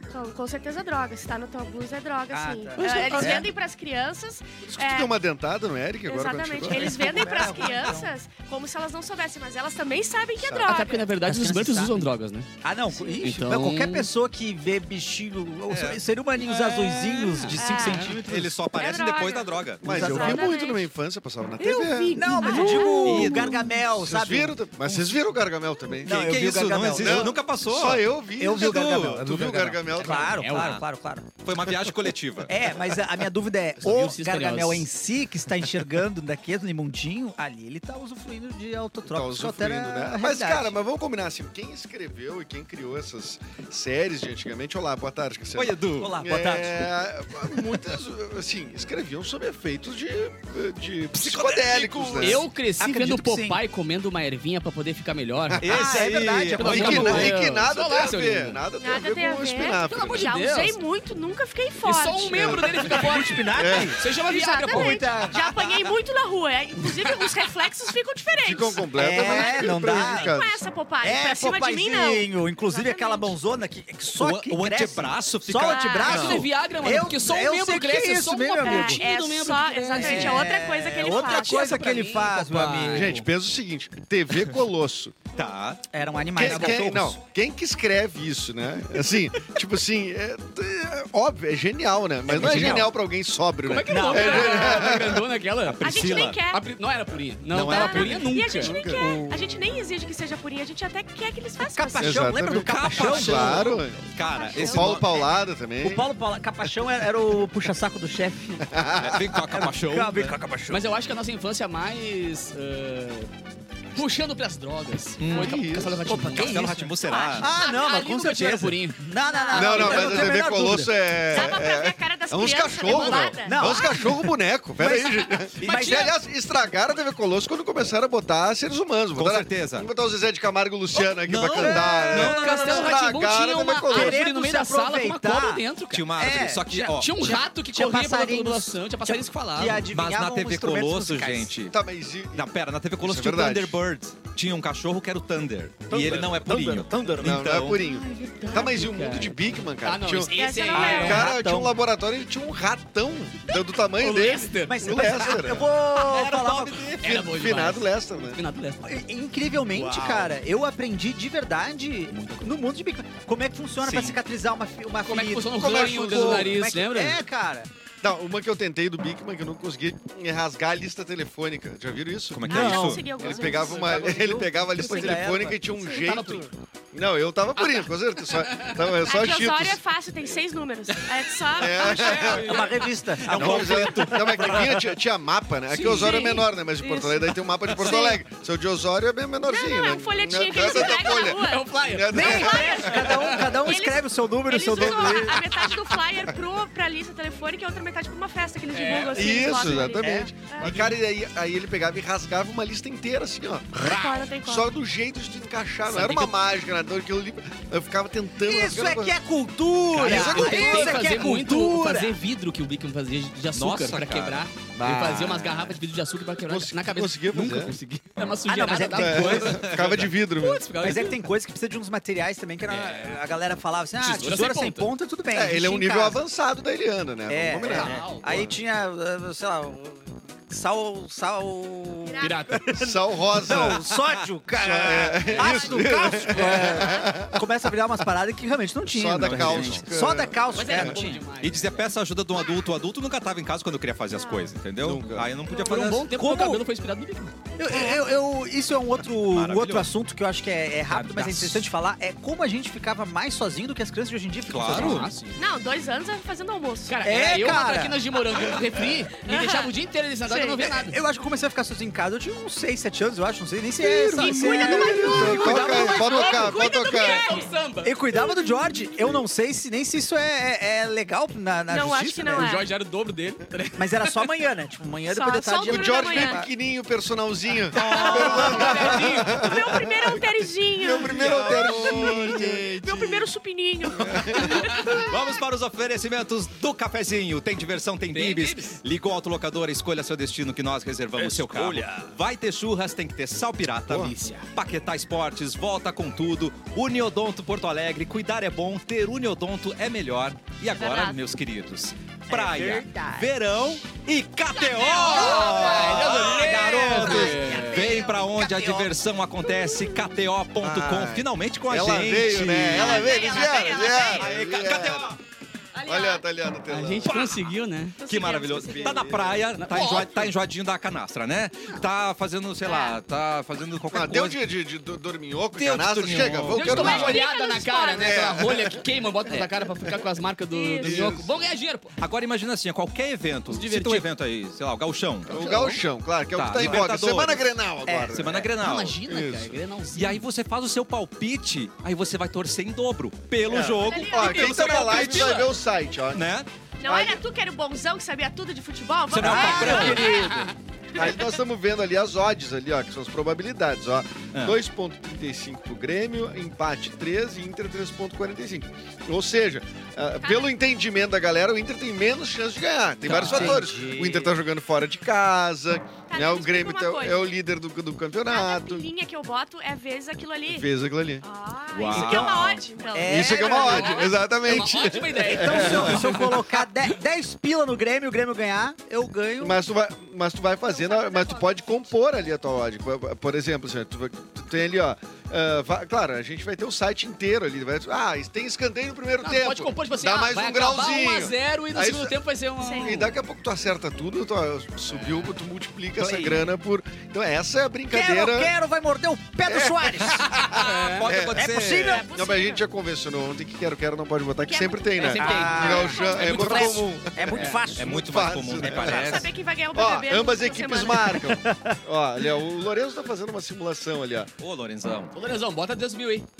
Com, com certeza droga. Se tá no tua blusa, é droga, Ah, sim. tá. É, Eles É? vendem pras crianças. Por isso que É. tu deu uma dentada no Eric agora quando exatamente. chegou. Eles vendem pras Não, crianças como se elas não soubessem, mas elas também sabem que é Sabe. droga. Até porque, na verdade, As os Smurfs crianças usam sabem. drogas, né? Ah, não. Ixi, Então- não, Qualquer pessoa que vê bichinho, ou É. ser humaninhos azuizinhos de 5 É. centímetros. Eles só aparecem droga. depois da droga. Mas eu vi Exatamente. muito na minha infância, passava na TV. Eu vi. Não, mas eu Ah, digo Duvido. Gargamel, Vocês sabe? viram? Mas vocês viram o Gargamel também? Não, que eu que é vi o isso? Não Gargamel. existe, Não. nunca passou. Só eu vi. Eu vi o Edu, Gargamel. eu Tu vi viu o Gargamel? Tá Claro, É claro, lá. claro, claro. Foi uma viagem coletiva. É, mas a, a minha dúvida é, Só vi os o cisnes Gargamel curiosos. em si, que está enxergando daquele mundinho, ali ele tá usufruindo de Tá autotrópico. só usufruindo, altera a né? Mas, realidade. cara, mas vamos combinar assim. Quem escreveu e quem criou essas séries de antigamente... Olá, boa tarde, Cassiano. Oi, Edu. Olá, boa tarde. É, muitas, assim, escreviam sob efeitos de, de psicodélicos, né? Eu cresci É. Acredito vendo que sim. Popeye comendo uma ervinha pra poder ficar melhor. Esse Ah, é aí. verdade, é Pelo E amor que, de e Deus. que nada Olha tem lá, a seu ver. lindo. Nada tem a Nada ver tem a com o ver. É espinafre. Pelo amor de Já Já usei usei muito, nunca fiquei E forte. só um membro dele Tá fica forte. Você chama Viagra, pô. Exatamente. Já apanhei muito na rua. é. Inclusive, os reflexos ficam diferentes. Ficam completas, É, mas não dá. com prejudicados. essa, Popeye. É, Ah, pra cima de mim, não. Popaizinho. Inclusive aquela Exatamente. mãozona que, que só O, que o cresce. antebraço fica. Só o antebraço? Isso é Viagra, mano. Ah, Eu- porque só eu um sei membro que cresce, é é isso, só meu uma amigo. pontinha do membro. só- que cresce. exatamente, é outra coisa que ele outra faz. coisa Essa que pra ele mim, faz, meu papai. amigo. Gente, pensa o seguinte. TV Colosso. Tá. eram animais. Quem, eram quem- cachorros. não, quem que escreve isso, né? Assim, tipo assim, é, é óbvio, é genial, né? Mas É não é genial. genial pra alguém sóbrio, Como né? é que é o nome da da grandona aquela? A gente nem quer. A pri- Não era purinha. Não, Não tava era purinha E nunca. a gente nem é Nunca. quer. A gente nem exige que seja purinha. A gente até quer que eles façam. Capachão, assim. Exatamente. lembra do capachão? Claro. Cara, Capachão. O esse Paulo Paulada também. O Paulo, Paula- Capachão era, era o puxa-saco do chefe. nome- Vem com a capachão. Vem cá, Capachão. Mas eu acho que a nossa infância é mais. ah, puxando pras drogas. Hum, Foi que Ca- isso. Castelo Rá-Tim-Bum. Opa, Castelo Ratimbu será. Ah, não, mas Ali com nunca tiveram certeza. purinho. Não, não, não. Não, eu não, mas tenho a a TV menor Colosso Dá pra é... ver a cara das É uns crianças Ah, cachorros, rebolada? Não. não. É uns cachorros boneco. Pera aí, gente. Mas Mas, tinha- aliás, estragaram a TV Colosso quando começaram a botar seres humanos. Com Botaram- certeza. Vamos botar o Zezé de Camargo e o Luciano aqui não, pra cantar. né? Não, Castelo Estragaram Rá-Tim-Bum tinha a TV uma Colosso. árvore no meio da Querendo se sala com uma tá aproveitar, cobra dentro, cara. Tinha uma árvore, É, só que, tinha- ó. Tinha um rato que tinha corria pela passarinhos- população, tinha passarinhos que falavam. que adivinhavam Mas na TV instrumentos Colosso, musicais. gente. Tá, mas e- Na, pera, na TV Colosso Isso é tinha o verdade. Thunderbird. Tinha um cachorro que era o Thunder. E ele não é purinho. Thunder, Não, não é Então- purinho. tá, mas e o cara. mundo de Big Man, cara? Ah, não, tinha, esse, Essa esse aí não é. era o um um cara ratão. tinha um laboratório e tinha um ratão do, do tamanho O dele. Lester. Mas, O mas eu, Lester, eu né? vou falar uma é, Era é bom demais. Finado Lester, né? Finado Lester. Incrivelmente, Uau. cara, eu aprendi de verdade no mundo de Big Mac. Como é que funciona Sim. pra cicatrizar uma, fi- uma Como é que ferida? funciona o Como é que ranho dentro do Como funciona? nariz, é que- lembra? É, cara. Não, uma que eu tentei do Big Man que eu não consegui é rasgar a lista telefônica. Já viram isso? Como é que Ah, é eu isso? consegui algumas Ele vezes. pegava, uma, Você tava ele no- pegava a você lista pegava telefônica e tinha um Você tava jeito. Não, eu tava purinho, com certeza. Só, tava, é só Aqui, o Osório é cheetos. fácil, tem seis números. É só... É uma revista. Não, mas, é- não, mas que vinha, tinha, tinha mapa, né? Aqui Sim. o Osório é Sim. menor, né? Mas de Porto Isso. Alegre daí tem um mapa de Porto Alegre. Seu de Osório é bem menorzinho, Não, não, né? é um folhetinho que eles Não é tanta pegam na folha. rua. É o Flyer. Não é- Nem flyers. Cada um, cada um Eles- escreve o seu número, o Eles seu usam nome. a, a metade do flyer pro, pra lista telefônica e a outra metade pra uma festa que eles divulgam assim. eles É, Isso, botam ali. exatamente. É. E cara, e aí, aí ele pegava e rasgava uma lista inteira, assim, ó. É. Tem cola, tem cola. Só do jeito de tu encaixar, não Sabe era uma que eu- mágica, né? Então aquilo ali, eu ficava tentando. Isso rasgando, é que rasgando. é cultura. Cara, isso é eu tentei cultura. Isso é que é fazer muito, cultura. fazer vidro que o Bickham fazia de de açúcar Nossa, cara. pra quebrar. Bah. Ele fazia umas garrafas de vidro de açúcar pra quebrar Consegui- na cabeça. conseguia fazer? Nunca consegui. Era uma sujeira. Ah, não, mas é que tem É, coisa. ficava de vidro mesmo. Mas é que tem coisa que precisa de uns materiais também, que era- a galera falava assim, ah, tesoura, sem, ponta. tudo bem. a É, gente ele é um tinha em nível casa. um avançado da Eliana, né? É, Vamos combinar. é. Aí tinha, uh, sei lá, o Sal. Sal. Pirata. Sal rosa. Não, sódio, cara. Ácido cáustico. É, Começa a virar umas paradas que realmente não tinha. Soda né, cáustica. gente? Soda Mas cáustica. era É, não bom tinha. demais. E dizia, peça ajuda de um adulto. O adulto nunca tava em casa quando eu queria fazer as coisas, entendeu? Nunca. Aí eu não podia Por fazer um as bom tempo, Como- meu cabelo foi inspirado no Big Mac. Eu- eu- eu- isso é um outro, um Maravilhoso. outro assunto que eu acho que é, é rápido, mas é Abraço. interessante falar. É como a gente ficava mais sozinho do que as crianças de hoje em dia ficam Claro. sozinhas. Ah, sim. Não, dois anos é fazendo almoço. Cara, É, era eu cara. na traquinas de morango no refri, me deixava o dia inteiro nesse negócio e eu não é via nada. Eu acho que eu comecei a ficar sozinho em casa, eu tinha uns 6, 7 anos, eu acho, não sei nem se é essa. E se cuida é- do mais novo. Pode tocar, pode tocar, pode tocar. É o samba. Eu cuidava do George, eu não sei se nem se isso é, é- é legal na, na Não, acho justiça, que não né? O é. Jorge era o dobro dele. Mas era só amanhã, né? Tipo, amanhã Só- depois da só tarde. o O da George manhã. bem pequenininho, personalzinho. O meu primeiro é um alterinho. Meu primeiro alternativo. Meu primeiro supininho. Vamos para os oferecimentos do cafezinho. Tem diversão, tem, Tem bibis. bibis. Ligou o autolocador, escolha seu destino que nós reservamos seu carro. Vai ter churras, tem que ter sal pirata. Delícia. Paquetá Esportes, volta com tudo. Uniodonto Porto Alegre, cuidar é bom, ter Uniodonto é melhor. E agora, verdade. meus queridos, praia, verdade. verão e KTO! velho, garoto! adorei. Vem pra onde a KTO. diversão acontece, kto.com, Ai, finalmente com a Ela gente. veio, né? Ela veio, Ela eles veio, vieram, ela vieram. Aê, K- vieram. KTO! Olha, tá olhando, tá A olhando. gente conseguiu, né? Que maravilhoso. Tá na praia, tá, enjoa, tá enjoadinho da canastra, né? Tá fazendo, sei lá, tá fazendo qualquer Ah, coisa. deu de, de, de do- dorminhoco, Deu de canastra. dorminhoco. Chega, vou, Deu Deixa eu quero tomar uma mais. olhada. olhada na Explica nos cara, né? É. Aquela rolha que queima, bota na cara pra ficar com as marcas do, do Isso. minhoco. Vamos ganhar dinheiro, pô. Agora imagina assim, qualquer evento, Se cita divertir. um evento aí, sei lá, o gauchão, O gauchão, claro, que é o Tá, que tá em voga. Libertadores. Semana Grenal agora. Semana É. Grenal. Imagina, Isso. cara. Grenalzinho. E aí você faz o seu palpite, aí você vai torcer em dobro pelo É. jogo, Ó, pelo quem tá seu na live palpite, vai ver o site, ó. né? Não era tu que era o bonzão que sabia tudo de futebol? Você não é lá. um patrão. é Aí nós estamos vendo ali as odds ali, ó, que são as probabilidades, ó. É. 2.35 pro Grêmio, empate 13 e Inter 3.45. Ou seja, ah, pelo entendimento da galera, o Inter tem menos chance de ganhar. Tem vários Entendi. fatores. O Inter tá jogando fora de casa, Tá, né, me o explica Grêmio uma tá- coisa. é o líder do, do Cada campeonato. pilinha que eu boto é vezes aquilo ali. Fez aquilo ali. Ah, Uau. isso aqui é uma ótima, então. É, Isso aqui é uma cara. odd, É uma exatamente. ótima ideia. Então, se É. eu, se eu colocar 10, 10 pila no Grêmio e o Grêmio ganhar, eu ganho. Mas tu vai, mas tu vai fazendo, a- é mas tu pode compor ali a tua odd. Por- Por exemplo, assim, tu, vai- tu tem ali, ó. ah, va- claro, a gente vai ter o site inteiro ali. Vai, ah, tem escanteio no primeiro Não, tempo. pode compor, tipo assim, dá ah, mais vai um acabar grauzinho. 1 a 0 e no Aí segundo isso- tempo vai ser um... Sim. E daqui a pouco tu acerta tudo, tu ah, subiu, tu multiplica essa é Play. grana por. Então essa é a brincadeira. Quero, quero, vai morder o pé do Soares. Ah, É. Pode acontecer. É possível? É Não, possível. mas a gente já convencionou ontem que quero, quero não pode botar, que, Que é sempre muito- tem, né? É, sempre tem. Ah, É muito gaúcha, é muito fácil. comum. É muito fácil. É muito mais Fácil, comum, né? né? Quero Parece. saber quem vai ganhar o BBB. Ó, no ambas fim de equipes semana. marcam. Ó, ali, ó, o Lourenço tá fazendo uma simulação ali, ó. Ô, Lorenzão. Ô, Lorenzão, bota 2 mil aí.